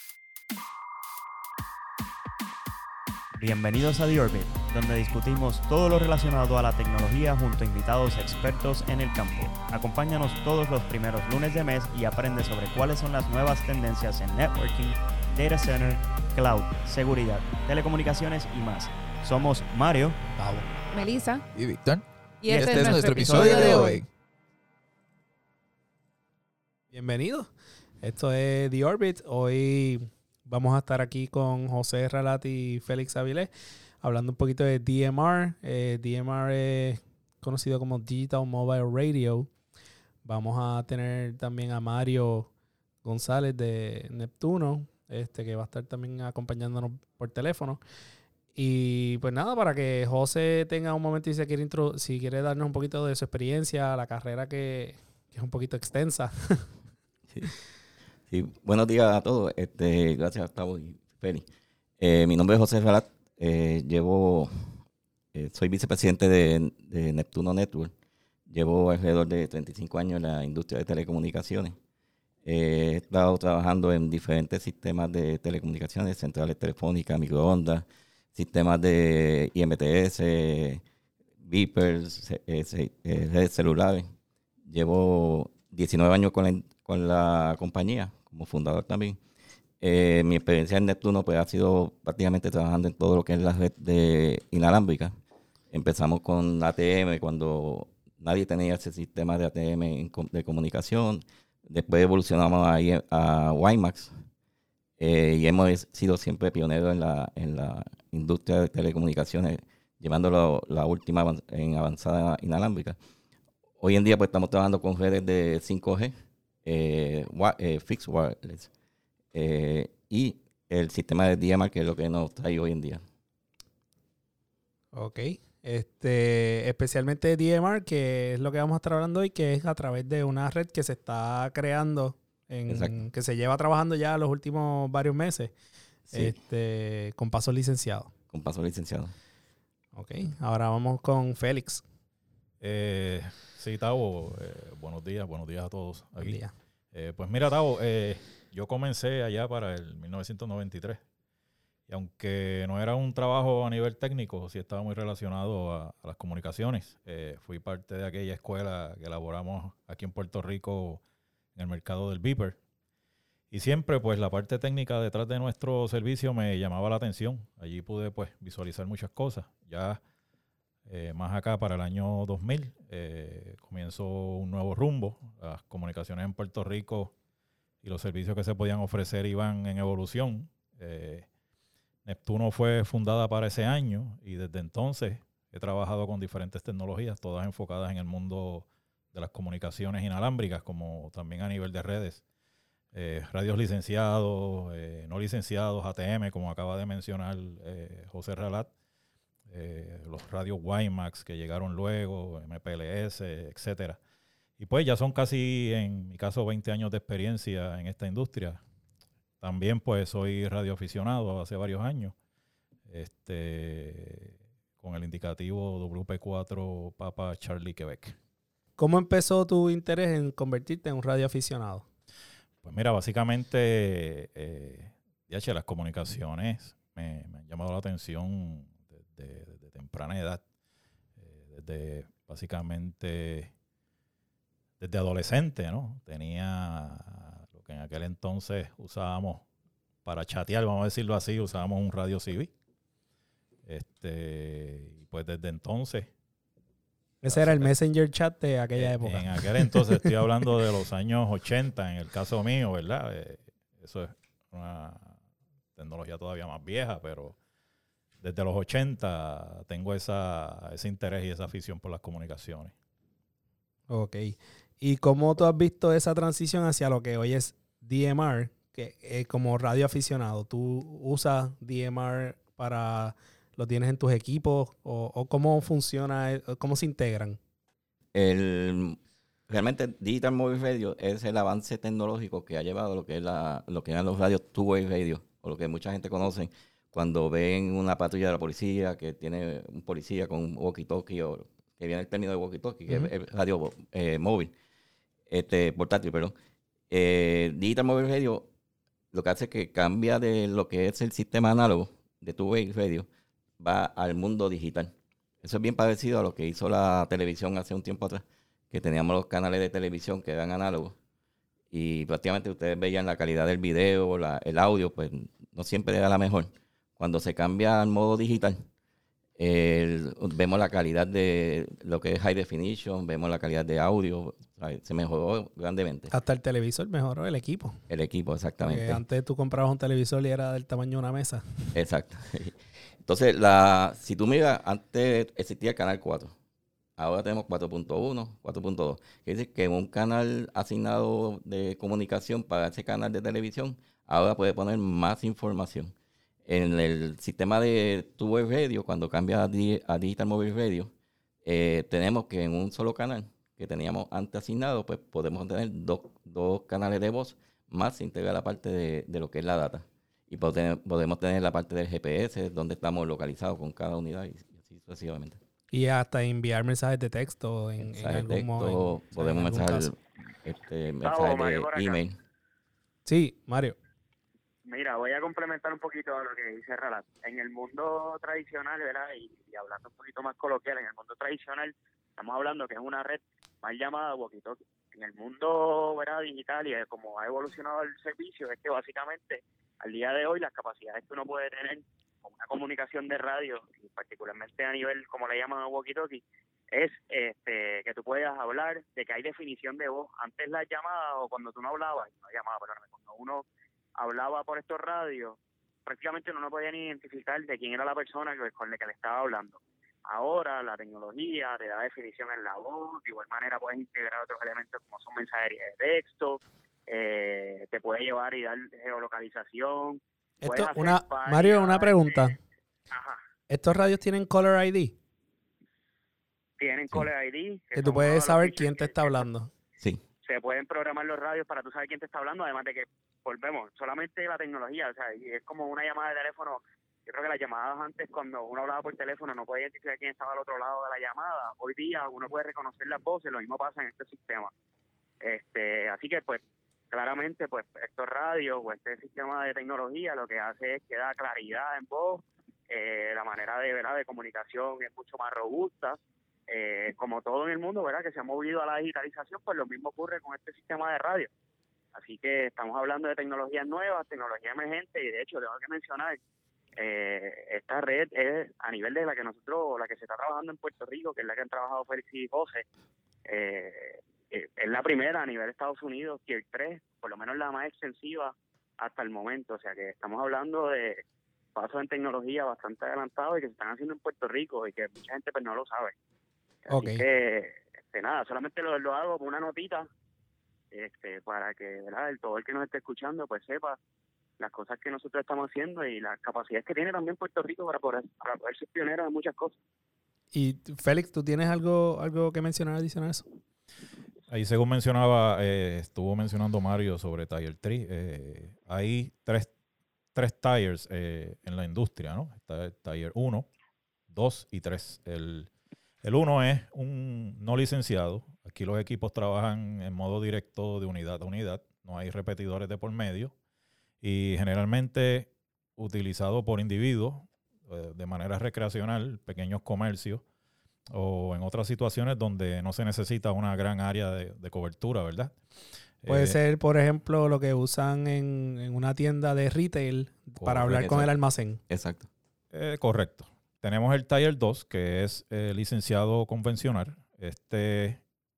Bienvenidos a The Orbit, donde discutimos todo lo relacionado a la tecnología junto a invitados expertos en el campo. Acompáñanos todos los primeros lunes de mes y aprende sobre cuáles son las nuevas tendencias en networking, data center, cloud, seguridad, telecomunicaciones y más. Somos Mario, Gabo. Melissa. Y Víctor. Y, este, es nuestro episodio de hoy. Bienvenidos. Esto es The Orbit. Hoy vamos a estar aquí con José Ralati y Félix Avilés hablando un poquito de DMR. Eh, DMR es conocido como Digital Mobile Radio. Vamos a tener también a Mario González de Neptuno, este que va a estar también acompañándonos por teléfono. Y pues nada, para que José tenga un momento y se quiere intro si quiere darnos un poquito de su experiencia, la carrera que, que es un poquito extensa. Sí. Buenos días a todos. Este, gracias, Gustavo y Feli. Eh, mi nombre es José Ralat. Eh, llevo, eh, soy vicepresidente de, de Neptuno Network. Llevo alrededor de 35 años en la industria de telecomunicaciones. Eh, he estado trabajando en diferentes sistemas de telecomunicaciones, centrales telefónicas, microondas, sistemas de IMTS, beepers, eh, eh, redes celulares. Llevo 19 años con la, con la compañía, como fundador también. Eh, mi experiencia en Neptuno pues, ha sido prácticamente trabajando en todo lo que es la red de inalámbrica. Empezamos con ATM cuando nadie tenía ese sistema de ATM de comunicación. Después evolucionamos ahí a WiMAX eh, y hemos sido siempre pioneros en la, en la industria de telecomunicaciones, llevando la última en avanzada inalámbrica. Hoy en día pues estamos trabajando con redes de 5G, eh, eh, fixed wireless, eh, y el sistema de DMR, que es lo que nos trae hoy en día. Ok. Este, especialmente DMR, que es lo que vamos a estar hablando hoy, que es a través de una red que se está creando, en, que se lleva trabajando ya los últimos varios meses, Sí, este, con pasos licenciados. con paso licenciado. Ok. Ahora vamos con Félix. Eh, sí, Tavo, eh, buenos días, buenos días a todos Buen aquí. día. Eh, pues mira, Tavo, eh, yo comencé allá para el 1993. Y aunque no era un trabajo a nivel técnico, sí estaba muy relacionado a, a las comunicaciones. Eh, fui parte de aquella escuela que elaboramos aquí en Puerto Rico en el mercado del Beeper. Y siempre, pues, la parte técnica detrás de nuestro servicio me llamaba la atención. Allí pude, pues, visualizar muchas cosas. Ya eh, más acá para el año 2000 eh, comenzó un nuevo rumbo. Las comunicaciones en Puerto Rico y los servicios que se podían ofrecer iban en evolución. Eh, Neptuno fue fundada para ese año y desde entonces he trabajado con diferentes tecnologías, todas enfocadas en el mundo de las comunicaciones inalámbricas, como también a nivel de redes. Eh, radios licenciados, eh, no licenciados, ATM, como acaba de mencionar eh, José Ralat, los radios WiMAX que llegaron luego, MPLS, etcétera. Y pues ya son casi, en mi caso, 20 años de experiencia en esta industria. También pues soy radioaficionado hace varios años, este, con el indicativo WP4 Papa Charlie Quebec. ¿Cómo empezó tu interés en convertirte en un radioaficionado? Pues mira, básicamente, eh, DH, las comunicaciones me, me han llamado la atención desde, desde temprana edad. Eh, desde básicamente, desde adolescente, ¿no? Tenía que en aquel entonces usábamos para chatear, vamos a decirlo así, usábamos un radio civil. Este, y pues desde entonces Ese era el. Messenger chat de aquella eh, época. En aquel entonces estoy hablando de los años 80, en el caso mío, ¿verdad? Eh, eso es una tecnología todavía más vieja, pero desde los 80 tengo esa, ese interés y esa afición por las comunicaciones. Ok. ¿Y cómo tú has visto esa transición hacia lo que hoy es DMR, que como radioaficionado? ¿Tú usas DMR para, lo tienes en tus equipos o, o cómo funciona, cómo se integran? El, realmente Digital Mobile Radio es el avance tecnológico que ha llevado lo que, es la, lo que eran los radios two-way radio o lo que mucha gente conoce cuando ven una patrulla de la policía que tiene un policía con un walkie-talkie o que viene el término de walkie-talkie, que es radio eh, móvil, este portátil, perdón. Eh, Digital Mobile Radio lo que hace es que cambia de lo que es el sistema análogo de tu radio, va al mundo digital. Eso es bien parecido a lo que hizo la televisión hace un tiempo atrás, que teníamos los canales de televisión que eran análogos y prácticamente ustedes veían la calidad del video, el audio, pues no siempre era la mejor. Cuando se cambia al modo digital, vemos la calidad de lo que es high definition, vemos la calidad de audio, se mejoró grandemente. Hasta el televisor mejoró, el equipo. El equipo, exactamente. antes tú comprabas un televisor y era del tamaño de una mesa. Exacto. Entonces, la, si tú miras, antes existía el canal 4. Ahora tenemos 4.1, 4.2. Que dice que un canal asignado de comunicación para ese canal de televisión, ahora puede poner más información en el sistema de tu web radio, cuando cambia a, Digital Mobile Radio, eh, tenemos que en un solo canal que teníamos antes asignado, pues podemos tener dos, dos canales de voz más se integra la parte de, de, lo que es la data. Y podemos tener la parte del GPS, donde estamos localizados con cada unidad y así sucesivamente. Y hasta enviar mensajes de texto en, en algún texto, Podemos mensajar, este, mensajes de email. Sí, Mario. Mira, voy a complementar un poquito a lo que dice Ralat. En el mundo tradicional, ¿verdad? Y, hablando un poquito más coloquial, en el mundo tradicional estamos hablando que es una red mal llamada walkie En el mundo ¿verdad? digital y como ha evolucionado el servicio, es que básicamente al día de hoy las capacidades que uno puede tener con una comunicación de radio, y particularmente a nivel, como le llaman a walkie-talkie, es este, que tú puedas hablar, de que hay definición de voz. Antes las llamadas, o cuando tú no hablabas, no llamaba, perdóname, cuando uno hablaba por estos radios, prácticamente no podía ni identificar de quién era la persona con la que le estaba hablando. Ahora la tecnología te da definición en la voz, de igual manera puedes integrar otros elementos como son mensajería de texto, eh, te puede llevar y dar geolocalización. Esto, una, Mario, una pregunta. ¿Estos radios tienen Color ID? Tienen Color ID. Que, tú puedes saber quién te está hablando. Sí. Se pueden programar los radios para tú saber quién te está hablando, además de que volvemos, solamente la tecnología, o sea, y es como una llamada de teléfono. Yo creo que las llamadas antes, cuando uno hablaba por teléfono, no podía identificar quién estaba al otro lado de la llamada. Hoy día uno puede reconocer las voces, lo mismo pasa en este sistema. Este, así que, pues, claramente, pues, estos radios o este sistema de tecnología lo que hace es que da claridad en voz, eh, la manera de, ¿verdad? de comunicación es mucho más robusta. Eh, como todo en el mundo, ¿verdad? Que se ha movido a la digitalización, pues lo mismo ocurre con este sistema de radio. Así que estamos hablando de tecnologías nuevas, tecnología emergente y de hecho tengo que mencionar, eh, esta red es a nivel de la que nosotros, la que se está trabajando en Puerto Rico, que es la que han trabajado Félix y José, eh, eh, es la primera a nivel de Estados Unidos, Tier 3, por lo menos la más extensiva hasta el momento. O sea que estamos hablando de pasos en tecnología bastante adelantados y que se están haciendo en Puerto Rico y que mucha gente pues no lo sabe. Así que, este, nada, solamente lo, lo hago con una notita este, para que ¿verdad? El, todo el que nos esté escuchando pues sepa las cosas que nosotros estamos haciendo y las capacidades que tiene también Puerto Rico para poder, para poder ser pionero en muchas cosas. Y Félix, ¿tú tienes algo, algo que mencionar adicional a eso? Ahí según mencionaba, eh, estuvo mencionando Mario sobre Tire 3. Eh, hay tres, tres tires eh, en la industria, ¿no? Está el Tire 1, 2 y 3. El, el 1 es un no licenciado, Aquí los equipos trabajan en modo directo de unidad a unidad, no hay repetidores de por medio y generalmente utilizado por individuos eh, de manera recreacional, pequeños comercios o en otras situaciones donde no se necesita una gran área de, cobertura, ¿verdad? Puede eh, ser, por ejemplo, lo que usan en, una tienda de retail para hablar con el almacén. Exacto. Eh, correcto. Tenemos el Tier 2, que es licenciado convencional. Este